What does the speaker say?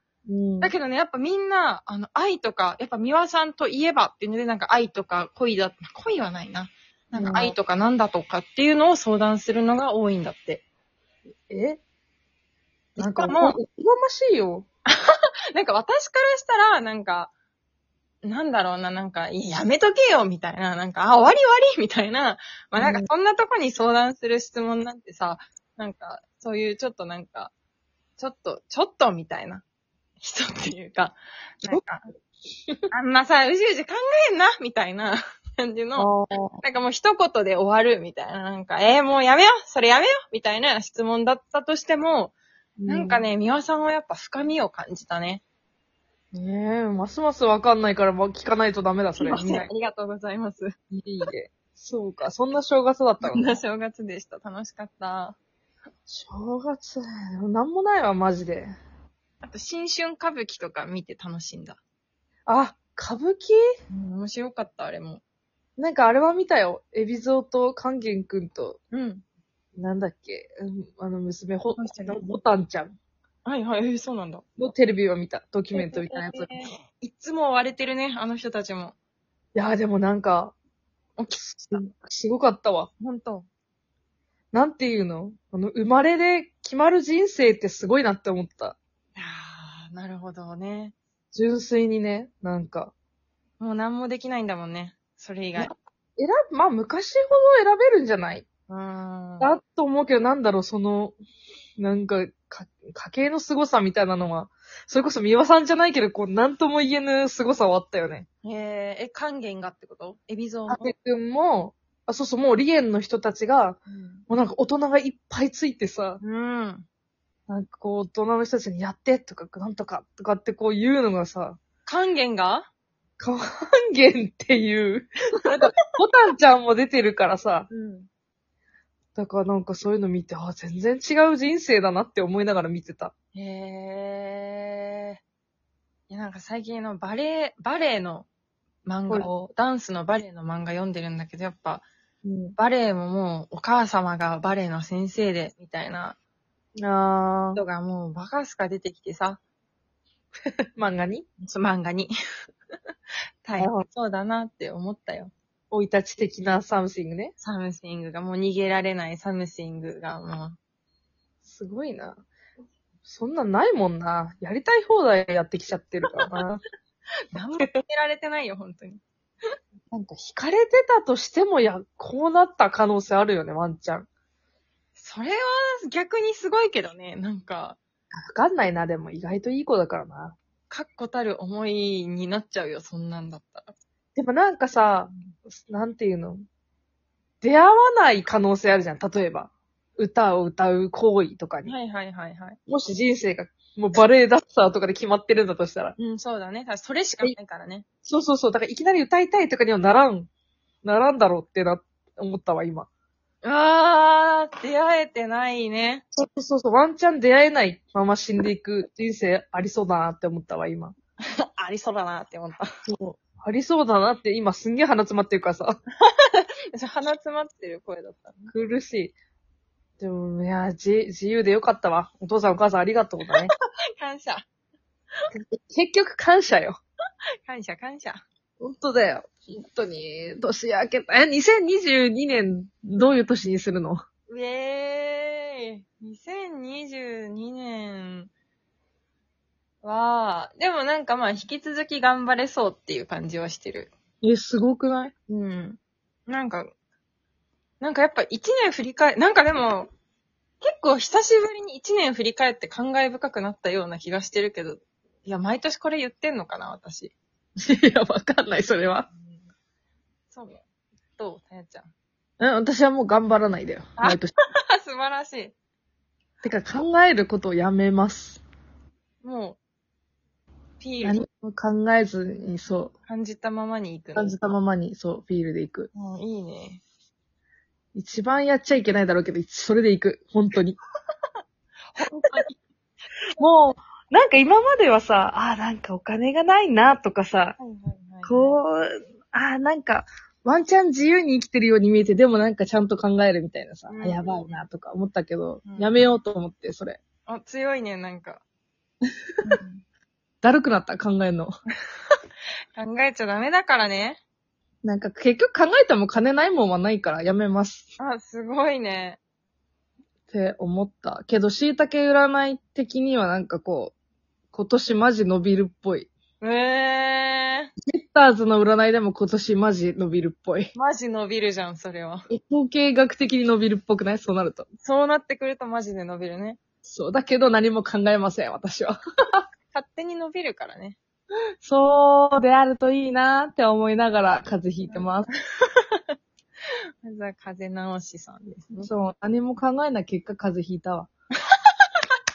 うんだけどね、やっぱみんな、あの、愛とか、やっぱ美輪さんといえばっていうので、なんか愛とか恋だ、恋はないな。なんか愛とかなんだとかっていうのを相談するのが多いんだって。えなんしかかももう、おこがましいよ。 なんか私からしたら、なんか、なんだろうな、なんか、いややめとけよ、みたいな、なんか、あ、終わり終わり、みたいな、まあなんかうん、そんなとこに相談する質問なんてさ、なんか、そういうちょっとなんか、ちょっと、ちょっと、みたいな人っていうか、なんか、あんまさ、うじうじ考えんな、みたいな 感じの、あなんかもう一言で終わる、みたいな、なんか、えー、もうやめようそれやめようみたいな質問だったとしても、なんか。ね、美輪さんはやっぱ深みを感じたね。ねえ、ますますわかんないから、ま聞かないとダメだ、それ。すいませんあねりがとうございます。いいね。そうか、そんな正月だったこんの。な正月でした。楽しかった。正月、なんもないわ、マジで。あと、新春歌舞伎とか見て楽しんだ。あ、歌舞伎面白かった、あれも。なんかあれは見たよ。エビゾと勸玄くんと、うん。なんだっけ、うん、あの娘、ほこの人ね、ボタンちゃんはいはい、えーそうなんだ。のテレビを見た。ドキュメントみたいなやつ。いえーいつも追われてるね、あの人たちも。やーでもなんか、おきすすごかったわ。本当なんていうのあの、生まれで決まる人生ってすごいなって思った。あー、なるほどね。純粋にね、なんか。もう何もできないんだもんね。それ以外。選ぶ、まあ昔ほど選べるんじゃないうーん。だと思うけど、なんだろう、その、なんか、か、家計の凄さみたいなのは、それこそ三輪さんじゃないけど、こう、なんとも言えぬ凄さはあったよね。えー、え、還元がってことエビゾーあも。てくんも、あ、そうそう、もう、リエンの人たちが、もうなんか大人がいっぱいついてさ、うん。なんかこう、大人の人たちにやって、とか、なんとか、とかってこう言うのがさ、還元が還元っていう、なんか、ボタンちゃんも出てるからさ、うん。だからなんかそういうの見て、あ、全然違う人生だなって思いながら見てた。へえ。いや、なんか最近あのバレエ、バレエの漫画を、ダンスのバレエの漫画読んでるんだけど、やっぱ、う。バレエももうお母様がバレエの先生で、みたいなんあ人がもうバカすか出てきてさ、ー、漫画にそ漫画に。 大変あーそうだなって思ったよ。生い立ち的なサムシングね。サムシングが、もう逃げられないサムシングがもう。すごいな。そんなんないもんな。やりたい放題やってきちゃってるからな。何も逃げられてないよ、本当に。なんか惹かれてたとしてもや、こうなった可能性あるよね、ワンちゃん。わそれは逆にすごいけどね、なんか、かんないな、でも意外といい子だからな。確固たる思いになっちゃうよ、そんなんだったら。でもなんかさ、なんていうの出会わない可能性あるじゃん、例えば。歌を歌う行為とかに。はいはいはいはい。もし人生が、もうバレエダンサーとかで決まってるんだとしたら。うん、そうだね。それしかないからね。そうそうそう。だからいきなり歌いたいとかにはならん、ならんだろうってな、思ったわ、今。あー、出会えてないね。そうそうそう、ワンチャン出会えないまま死んでいく人生ありそうだなって思ったわ、今。ありそうだなって思った。ありそうだなって、今すんげえ鼻詰まってるからさ。私鼻詰まってる声だった。苦しい。でも、いや、じ、自由でよかったわ。お父さんお母さんありがとうだね。 感謝。結局感謝よ。感謝感謝。本当だよ。本当に、年明けた。え、2022年、どういう年にするのウェーイ。2022年は、でもなんかまあ引き続き頑張れそうっていう感じはしてる。え、すごく ないうん。なんか、なんかやっぱ一年振り返、なんかでも、結構久しぶりに一年振り返って感慨深くなったような気がしてるけど、いや、毎年これ言ってんのかな、私。いや、わかんない、それは。そう。どうさやちゃん。 うん、私はもう頑張らないだよ。あ毎年。あ素晴らしい。てか考えることをやめます。もう、ピール何も考えずに、そ感じたままに行くう。の。感じたままに、そう、フィールで行く。うん、いいね。一番やっちゃいけないだろうけど、それで行く。本当 に。本当に。もう、なんか今まではさ、ああ、なんかお金がないな、とかさ、はいはいはい。こう、ああ、なんか、ワンチャン自由に生きてるように見えて、でもなんかちゃんと考えるみたいなさ、うんあやばいな、とか思ったけど、うんやめようと思って、それ。あ、強いね、なん か。だるくなった、考えるの。うん考えちゃダメだからね。なんか結局考えても金ないもんはないからやめますあ、すごいね。って思った。けど、椎茸占い的にはなんかこう、今年マジ伸びるっぽい。うえジェッターズの占いでも今年マジ伸びるっぽい。ー。マジ伸びるじゃん、それは。統計学的に伸びるっぽくないそうなると。そうなってくるとマジで伸びるね。そう。だけど何も考えません、私は。 勝手に伸びるからね。そうであるといいなって思いながら風邪ひいてます。まずは風直しさんですね。そう。何も考えない結果風邪ひいたわ。